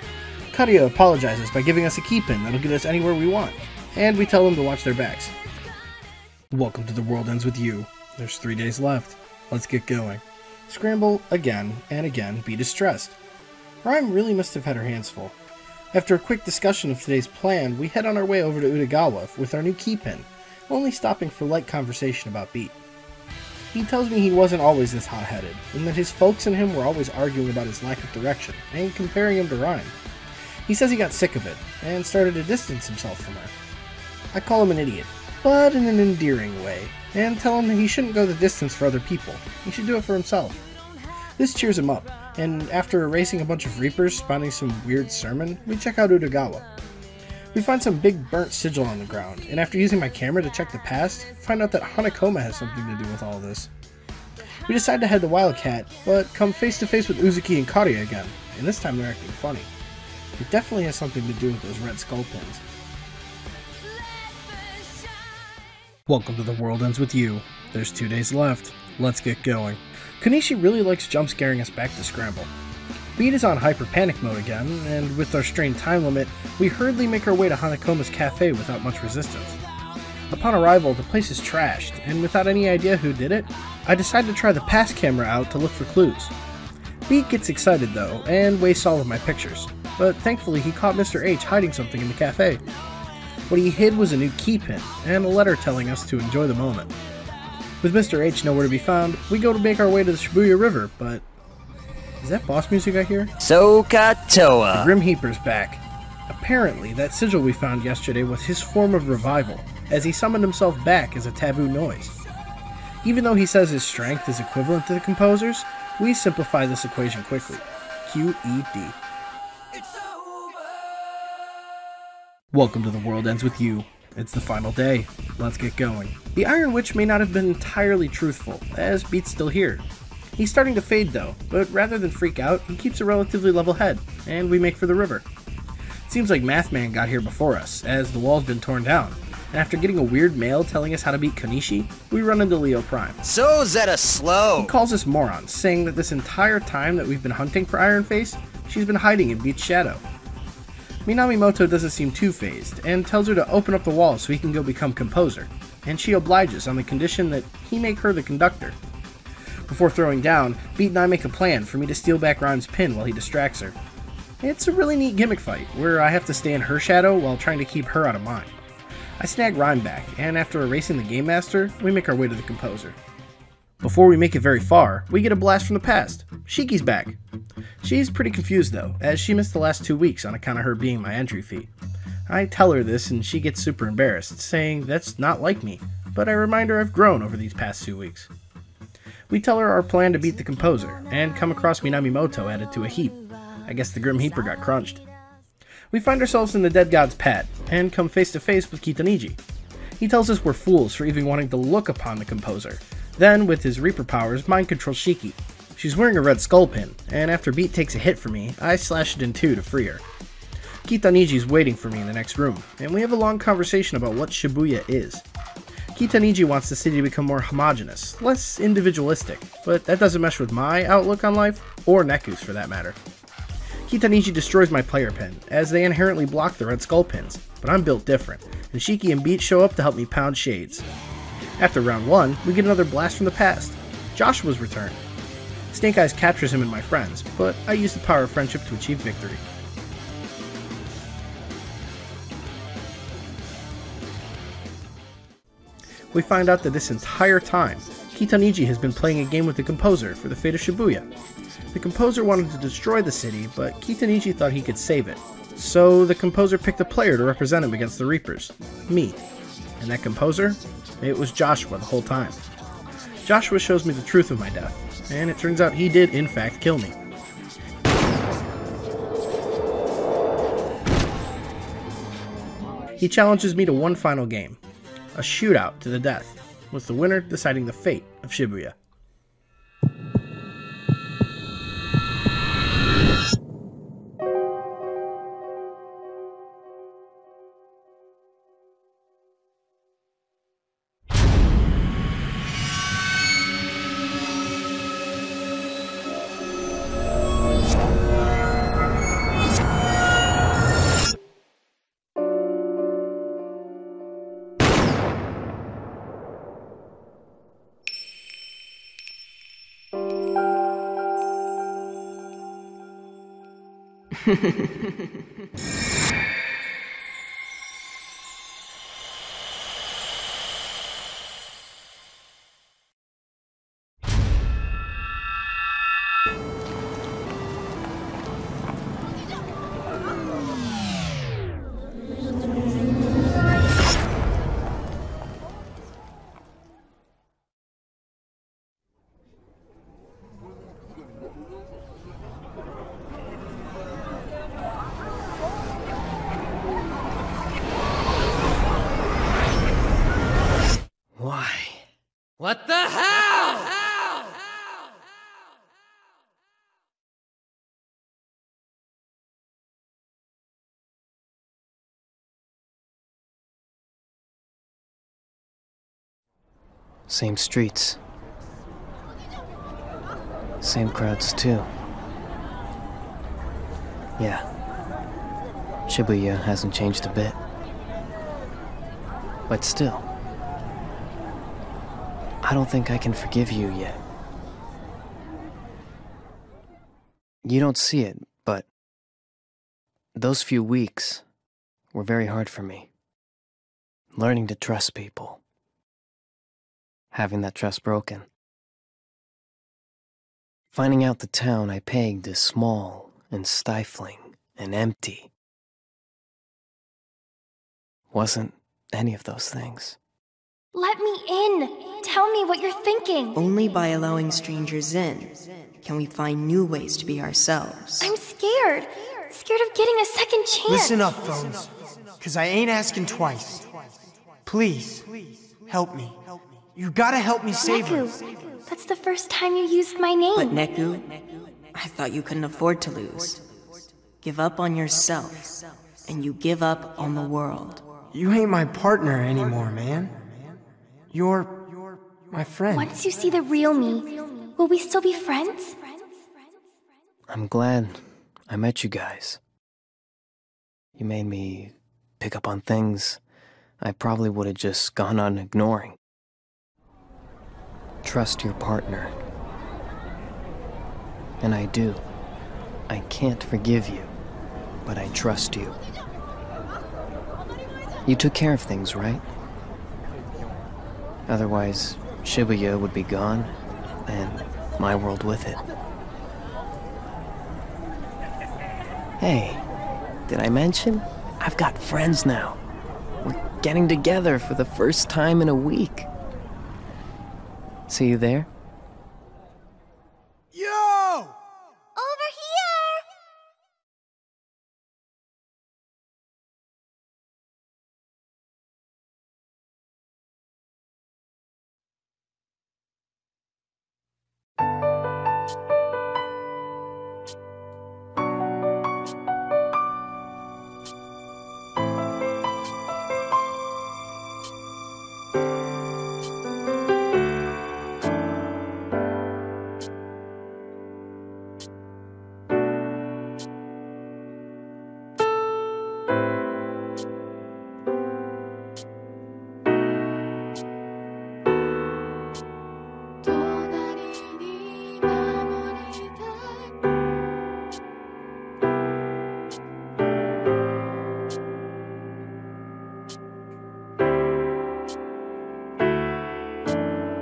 Kariya apologizes by giving us a key pin that'll get us anywhere we want, and we tell them to watch their backs. Welcome to The World Ends With You. There's three days left. Let's get going. Scramble again and again, be distressed. Rhyme really must have had her hands full. After a quick discussion of today's plan, we head on our way over to Udagawa with our new key pin, only stopping for light conversation about Beat. He tells me he wasn't always this hot headed, and that his folks and him were always arguing about his lack of direction and comparing him to Rhyme. He says he got sick of it and started to distance himself from her. I call him an idiot, but in an endearing way, and tell him that he shouldn't go the distance for other people. He should do it for himself. This cheers him up, and after erasing a bunch of Reapers spawning some weird sermon, we check out Udagawa. We find some big burnt sigil on the ground, and after using my camera to check the past, find out that Hanekoma has something to do with all this. We decide to head to Wildcat, but come face to face with Uzuki and Kariya again, and this time they're acting funny. It definitely has something to do with those red skull pins. Welcome to The World Ends With You. There's two days left. Let's get going. Konishi really likes jump scaring us back to Scramble. Beat is on hyper panic mode again, and with our strained time limit, we hurriedly make our way to Hanekoma's cafe without much resistance. Upon arrival, the place is trashed, and without any idea who did it, I decide to try the pass camera out to look for clues. Beat gets excited though, and wastes all of my pictures, but thankfully he caught Mr. H hiding something in the cafe. What he hid was a new key pin, and a letter telling us to enjoy the moment. With Mr. H nowhere to be found, we go to make our way to the Shibuya River, but... Is that boss music I hear? Sohcahtoa. Grim Heaper's back. Apparently, that sigil we found yesterday was his form of revival, as he summoned himself back as a taboo noise. Even though he says his strength is equivalent to the composer's, we simplify this equation quickly. QED. Welcome to The World Ends With You. It's the final day. Let's get going. The Iron Witch may not have been entirely truthful, as Beat's still here. He's starting to fade though, but rather than freak out, he keeps a relatively level head, and we make for the river. Seems like Mathman got here before us, as the wall's been torn down. And after getting a weird mail telling us how to beat Konishi, we run into Leo Prime. So Zeta slow. He calls us morons, saying that this entire time that we've been hunting for Iron Face, she's been hiding in Beat's shadow. Minamimoto doesn't seem too phased, and tells her to open up the wall so he can go become composer, and she obliges on the condition that he make her the conductor. Before throwing down, Beat and I make a plan for me to steal back Rhyme's pin while he distracts her. It's a really neat gimmick fight, where I have to stay in her shadow while trying to keep her out of mine. I snag Rhyme back, and after erasing the Game Master, we make our way to the composer. Before we make it very far, we get a blast from the past. Shiki's back. She's pretty confused though, as she missed the last two weeks on account of her being my entry fee. I tell her this and she gets super embarrassed, saying that's not like me, but I remind her I've grown over these past two weeks. We tell her our plan to beat the composer, and come across Minamimoto added to a heap. I guess the Grim Heaper got crunched. We find ourselves in the Dead God's pad, and come face to face with Kitaniji. He tells us we're fools for even wanting to look upon the composer, then, with his Reaper powers, mind controls Shiki. She's wearing a red skull pin, and after Beat takes a hit from me, I slash it in two to free her. Kitaniji is waiting for me in the next room, and we have a long conversation about what Shibuya is. Kitaniji wants the city to become more homogenous, less individualistic, but that doesn't mesh with my outlook on life, or Neku's for that matter. Kitaniji destroys my player pin, as they inherently block the red skull pins, but I'm built different, and Shiki and Beat show up to help me pound shades. After round 1, we get another blast from the past. Joshua's returned. Snake Eyes captures him and my friends, but I use the power of friendship to achieve victory. We find out that this entire time, Kitaniji has been playing a game with the composer for the fate of Shibuya. The composer wanted to destroy the city, but Kitaniji thought he could save it. So the composer picked a player to represent him against the Reapers. Me. And that composer? It was Joshua the whole time. Joshua shows me the truth of my death, and it turns out he did, in fact, kill me. He challenges me to one final game a shootout to the death, with the winner deciding the fate of Shibuya. Why? What the hell? Same streets. Same crowds, too. Yeah. Shibuya hasn't changed a bit. But still, I don't think I can forgive you yet. You don't see it, but those few weeks were very hard for me. Learning to trust people having that trust broken. Finding out the town I pegged is small and stifling and empty. Wasn't any of those things. Let me in. Tell me what you're thinking. Only by allowing strangers in can we find new ways to be ourselves. I'm scared. Scared of getting a second chance. Listen up, Phones. Cause I ain't asking twice. Please, help me. You gotta help me save her. Neku, that's the first time you used my name. But Neku, I thought you couldn't afford to lose. Give up on yourself, and you give up on the world. You ain't my partner anymore, man. You're my friend. Once you see the real me, will we still be friends? I'm glad I met you guys. You made me pick up on things I probably would have just gone on ignoring. Trust your partner. And I do. I can't forgive you, but I trust you. You took care of things, right? Otherwise, Shibuya would be gone, and my world with it. Hey, did I mention? I've got friends now. We're getting together for the first time in a week. See you there?